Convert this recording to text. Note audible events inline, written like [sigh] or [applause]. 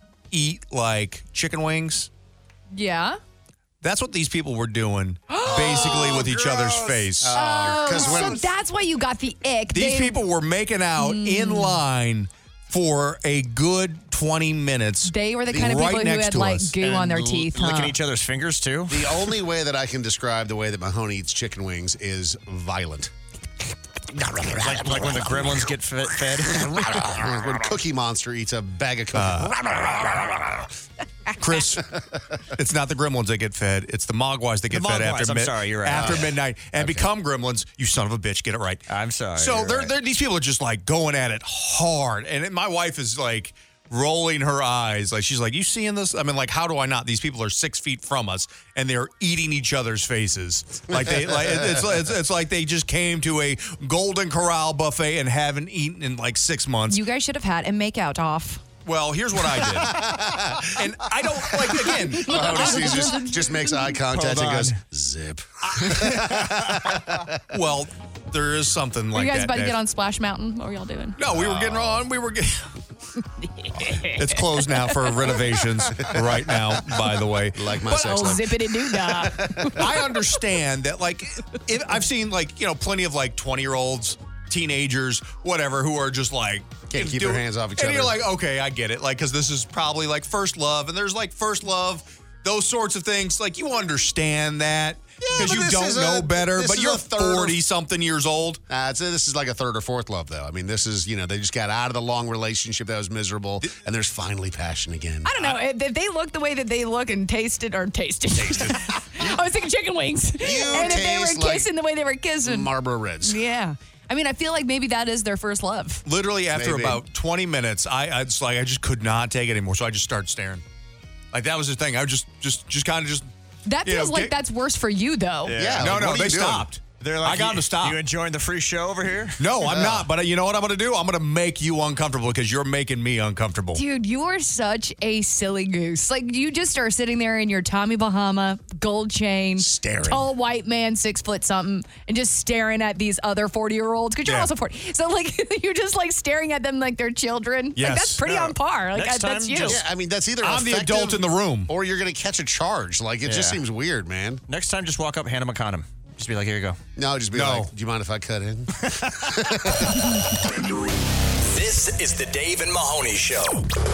eat like chicken wings yeah. that's what these people were [gasps] doing basically with each other's face Oh, Because Oh, So when that's why you got the ick. Uh, They- Mm. these people were making out in line for a good 20 minutes They were the kind of right people who next had to like us. goo on their teeth. Licking huh? each other's fingers too. [laughs] the only way that I can describe the way that Mahoney eats chicken wings is violent. Like, like when the gremlins get fe- fed. [laughs] Uh, when Cookie Monster eats a bag of cookies. [laughs] Chris, it's not the gremlins that get fed. It's the mogwais that get The fed Mogwais, after, I'm sorry, you're right. after Okay. midnight and become gremlins. You son of a bitch, get it right. I'm sorry. so you're they're, right. they're, these people are just like going at it hard. And it- my wife is like rolling her eyes. Like she's like, You seeing this? I mean, like, how do I not? These people are six feet from us and they're eating each other's faces. Like they, like, it's, it's, it's like they just came to a Golden Corral buffet and haven't eaten in like six months. You guys should have had a makeout off. well, here's what I did. and I don't, [laughs] like, [laughs] again, Mahoney sees Oh, just, just makes eye contact and Hold on. goes, zip. [laughs] Well, there is something Are like you guys that. about to Dave. get on Splash Mountain? What were y'all doing? No, we were getting on. [laughs] We were getting. it's closed now for renovations [laughs] right now. By the way, Like my But sex Oh, life. zippity doo dah. [laughs] I understand that. Like, it, I've seen like you know plenty of like twenty year olds, teenagers, whatever, who are just like Can't keep do- their hands off each And you're other. like, okay, I get it. Like, because this is probably like first love, and there's like first love, those sorts of things. Like, you understand that. because but you this don't is a- know better. this But is you're a third- forty something years old. Uh, so this is like a third or fourth love, though. I mean, this is you know they just got out of the long relationship that was miserable, and there's finally passion again. I don't know. If if they look the way that they look and tasted or tasted. I was thinking chicken wings. [laughs] and if they taste were like kissing the way they were kissing. Marlboro Reds. yeah. I mean, I feel like maybe that is their first love. Literally after Maybe. about twenty minutes, I, I it's like I just could not take it anymore. So I just started staring. Like that was the thing. I just just just kind of just That You know, feels like get- that's worse for you, though. no, like, no, what are they you doing? stopped. They're like, I got you- them to stop. You enjoying the free show over here? No, I'm Yeah. not. But uh, you know what I'm going to do? I'm going to make you uncomfortable because you're making me uncomfortable. Dude, you are such a silly goose. Like you just are sitting there in your Tommy Bahama gold chain, staring, tall white man, six foot something, and just staring at these other forty year olds because you're Yeah. also forty. So like [laughs] you're just like staring at them like they're children. Like Yes. that's pretty No. on par. Like Next that- that's time, you. just- Yeah, I mean that's either I'm the effective adult in the room. or you're gonna catch a charge. Like it just Yeah. seems weird, man. Next time, just walk up, hand him a condom. Just be like, here you go. No, just be No. like, do you mind if I cut in? [laughs] [laughs] This is the Dave and Mahoney Show.